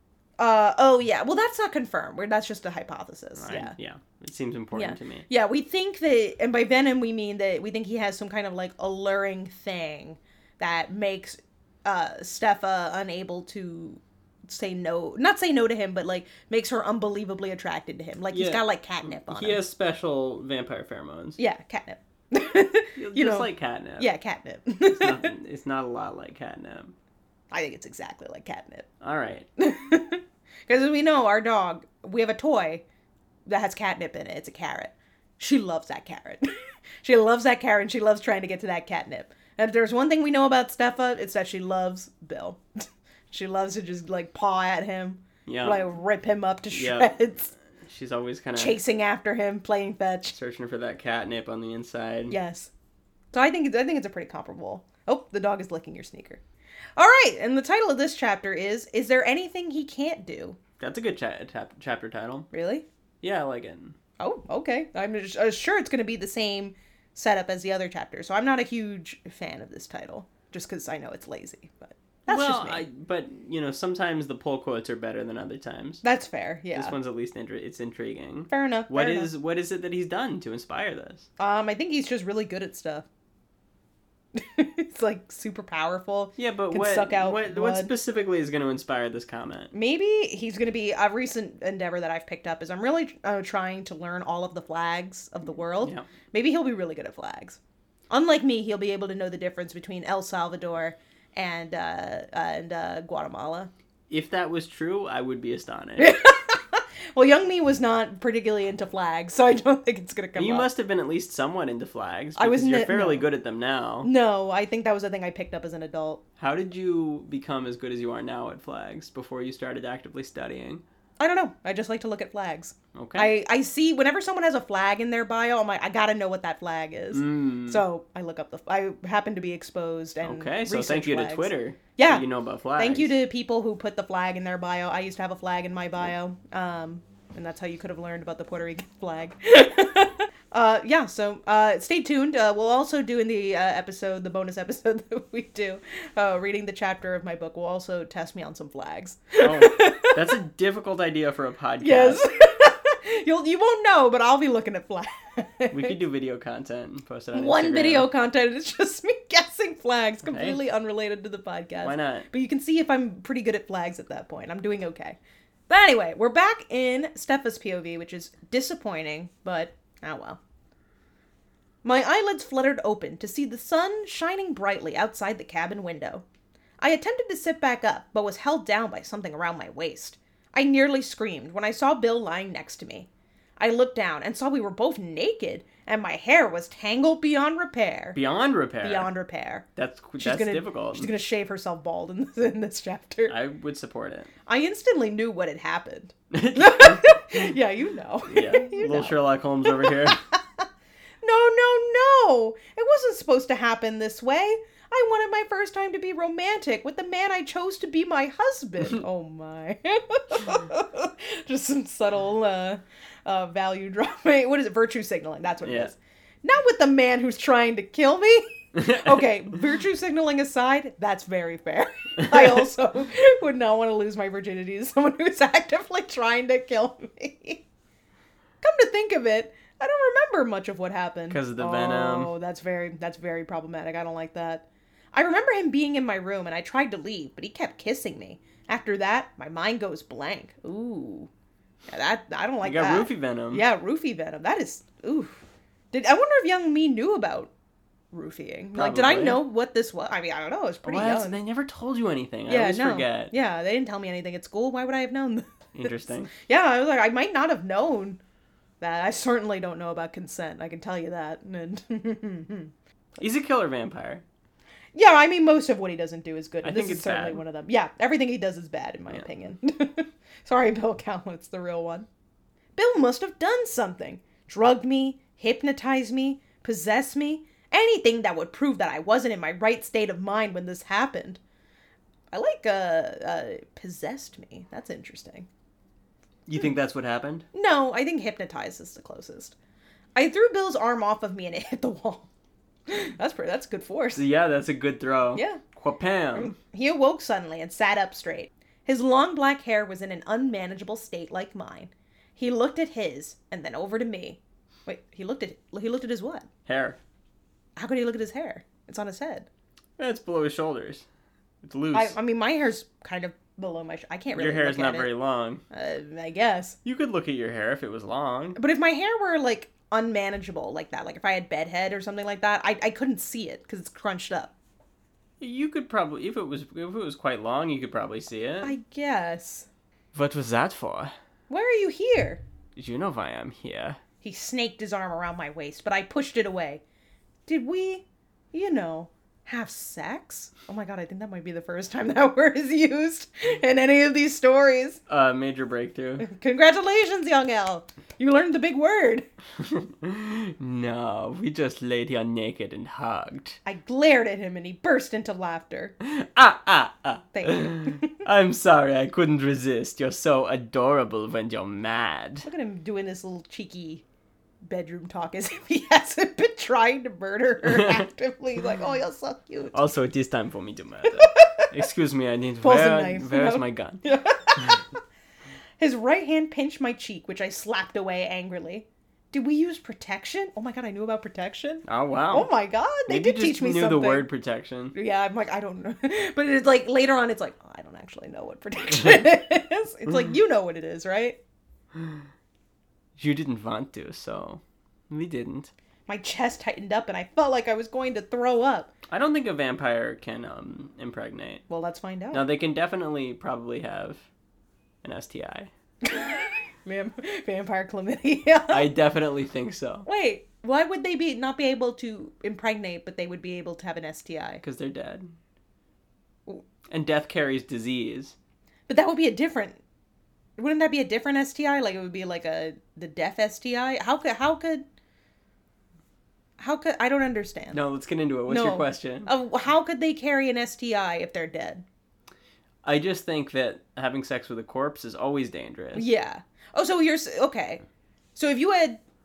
Uh, oh, yeah. Well, that's not confirmed. We're, that's just a hypothesis. I- Yeah. Yeah. It seems important to me. Yeah, we think that, and by venom we mean that we think he has some kind of like alluring thing that makes uh Stefa unable to say no, not say no to him, but like makes her unbelievably attracted to him. Like he's Yeah. got like catnip on He him. has special vampire pheromones. Yeah, catnip. Just you know, like catnip. yeah, catnip. It's not, it's not a lot like catnip. I think it's exactly like catnip. All right. Because as we know, our dog, we have a toy that has catnip in it. It's a carrot. She loves that carrot. she loves that carrot and she loves trying to get to that catnip. And if there's one thing we know about Stefa, it's that she loves Bill. she loves to just like paw at him, Yeah. like rip him up to Yeah. shreds, She's always kind of chasing after him, playing fetch. searching for that catnip on the inside. Yes. So I think it's, I think it's a pretty comparable. Oh, the dog is licking your sneaker. All right, and the title of this chapter is "Is there anything he can't do?" That's a good cha- tap- chapter title. Really? Yeah, I like it. Oh, okay. I'm just, uh, sure it's going to be the same setup as the other chapter, so I'm not a huge fan of this title, just because I know it's lazy. But that's just well, me. I, but you know, sometimes the pull quotes are better than other times. That's fair. Yeah. This one's at least intri- it's intriguing. fair enough. What fair is what is it that he's done to inspire this? Enough. Um, I think he's just really good at stuff. it's like super powerful. Yeah, but Can what suck out what, what blood. specifically is going to inspire this comment? Maybe he's going to be a recent endeavor that I've picked up is I'm really uh, trying to learn all of the flags of the world. Yeah. Maybe he'll be really good at flags. Unlike me, he'll be able to know the difference between El Salvador and uh, and uh, Guatemala. If that was true, I would be astonished. Well, Young Me was not particularly into flags, so I don't think it's gonna come you up. must have been at least somewhat into flags. I was because You're ne- fairly no. good at them now. No, I think that was the thing I picked up as an adult. How did you become as good as you are now at flags before you started actively studying? I don't know. I just like to look at flags. Okay. I, I see whenever someone has a flag in their bio, I'm like, I gotta know what that flag is. Mm. So I look up the. I happen to be exposed and okay, so research thank you flags. to Twitter. Yeah. that You know about flags. Thank you to people who put the flag in their bio. I used to have a flag in my bio. Um, and that's how you could have learned about the Puerto Rican flag. uh, yeah, so uh, stay tuned. Uh, we'll also do in the uh, episode, the bonus episode that we do, uh, reading the chapter of my book. We'll also test me on some flags. Oh, that's a difficult idea for a podcast. Yes. You'll you won't know, but I'll be looking at flags. We could do video content and post it on One Instagram. video content is just me guessing flags, completely unrelated to the podcast. Why not? But you can see if I'm pretty good at flags at that point. I'm doing okay. But anyway, we're back in Stefa's POV, which is disappointing, but oh well. My eyelids fluttered open to see the sun shining brightly outside the cabin window. I attempted to sit back up, but was held down by something around my waist. I nearly screamed when I saw Bill lying next to me. I looked down and saw we were both naked, and my hair was tangled beyond repair. Beyond repair. Beyond repair. That's She's that's gonna, difficult. She's gonna shave herself bald in this, in this chapter. I would support it. I instantly knew what had happened. yeah, yeah, you know. You little know. Sherlock Holmes over here. Oh, No, no, no! It wasn't supposed to happen this way. I wanted my first time to be romantic with the man I chose to be my husband. oh my. Just some subtle uh, uh, value dropping. What is it? Virtue signaling. That's what Yeah. it is. Not with the man who's trying to kill me. okay, virtue signaling aside, that's very fair. I also would not want to lose my virginity to someone who's actively trying to kill me. Come to think of it, I don't remember much of what happened 'Cause of the venom. Oh, that's very that's very problematic. I don't like that. I remember him being in my room and I tried to leave, but he kept kissing me. After that, my mind goes blank. Ooh, Yeah, that I don't I like got that. roofie venom. Yeah, roofie venom. That is ooh. Did I wonder if young me knew about roofieing? Like, did I Probably. know what this was? I mean, I don't know. It's pretty What? young. They never told you anything. I yeah, always no. forget. Yeah, they didn't tell me anything at school. Why would I have known? this? Interesting. Yeah, I was like, I might not have known that. I certainly don't know about consent. I can tell you that. And He's a killer vampire. yeah, I mean, most of what he doesn't do is good. I And this think is it's certainly bad. one of them. Yeah, everything he does is bad, in my Yeah. opinion. Sorry, Bill Cowlitz, the real one. Bill must have done something. Drugged me, hypnotized me, possessed me, anything that would prove that I wasn't in my right state of mind when this happened. I like uh, uh possessed me. That's interesting. You Hmm. think that's what happened? No, I think hypnotized is the closest. I threw Bill's arm off of me and it hit the wall. That's pretty that's good force. So yeah, that's a good throw. Yeah. Mm. Quapam. He awoke suddenly and sat up straight. His long black hair was in an unmanageable state like mine. He looked at his and then over to me. Wait, he looked at he looked at his what? Hair. How could he look at his hair? It's on his head. That's Eh, below his shoulders. It's loose. I, I mean, my hair's kind of below my. Sh- I can't really. your hair is look not at very it. long. Uh, I guess. You could look at your hair if it was long. But if my hair were like unmanageable like that, like if I had bedhead or something like that, I I couldn't see it because it's crunched up. You could probably, if it was, if it was quite long, you could probably see it. I guess. What was that for? Why are you here? You know why I'm here. He snaked his arm around my waist, but I pushed it away. Did we, you know, have sex? Oh my god, I think that might be the first time that word is used in any of these stories. Uh, major breakthrough. Congratulations, young L. You learned the big word. no, we just laid here naked and hugged. I glared at him and he burst into laughter. Ah, ah, ah. Thank you. I'm sorry, I couldn't resist. You're so adorable when you're mad. Look at him doing this little cheeky bedroom talk as if he hasn't been trying to murder her actively. He's like, oh, you're so cute. Also, it is time for me to murder. Excuse me, I need. Pulls a where- knife Where's out. my gun? His right hand pinched my cheek, which I slapped away angrily. Did we use protection? Oh my god, I knew about protection. Oh wow. Oh my god, they Maybe did you just teach me knew something. the word protection. Yeah, I'm like I don't know, but it's like later on, it's like oh, I don't actually know what protection is. It's like you know what it is, right? You didn't want to, so we didn't. My chest tightened up, and I felt like I was going to throw up. I don't think a vampire can um impregnate. Well, let's find out, Now they can definitely probably have an STI. Vam- vampire chlamydia. I definitely think so Wait, why would they be not be able to impregnate, but they would be able to have an STI? because they're dead. Ooh. And death carries disease. But that would be a different. Wouldn't that be a different STI? Like it would be like a the deaf STI. How could how could how could I don't understand. No, let's get into it. What's your No. question? Uh, how could they carry an STI if they're dead? I just think that having sex with a corpse is always dangerous. Yeah. Oh, so here's okay. So if you had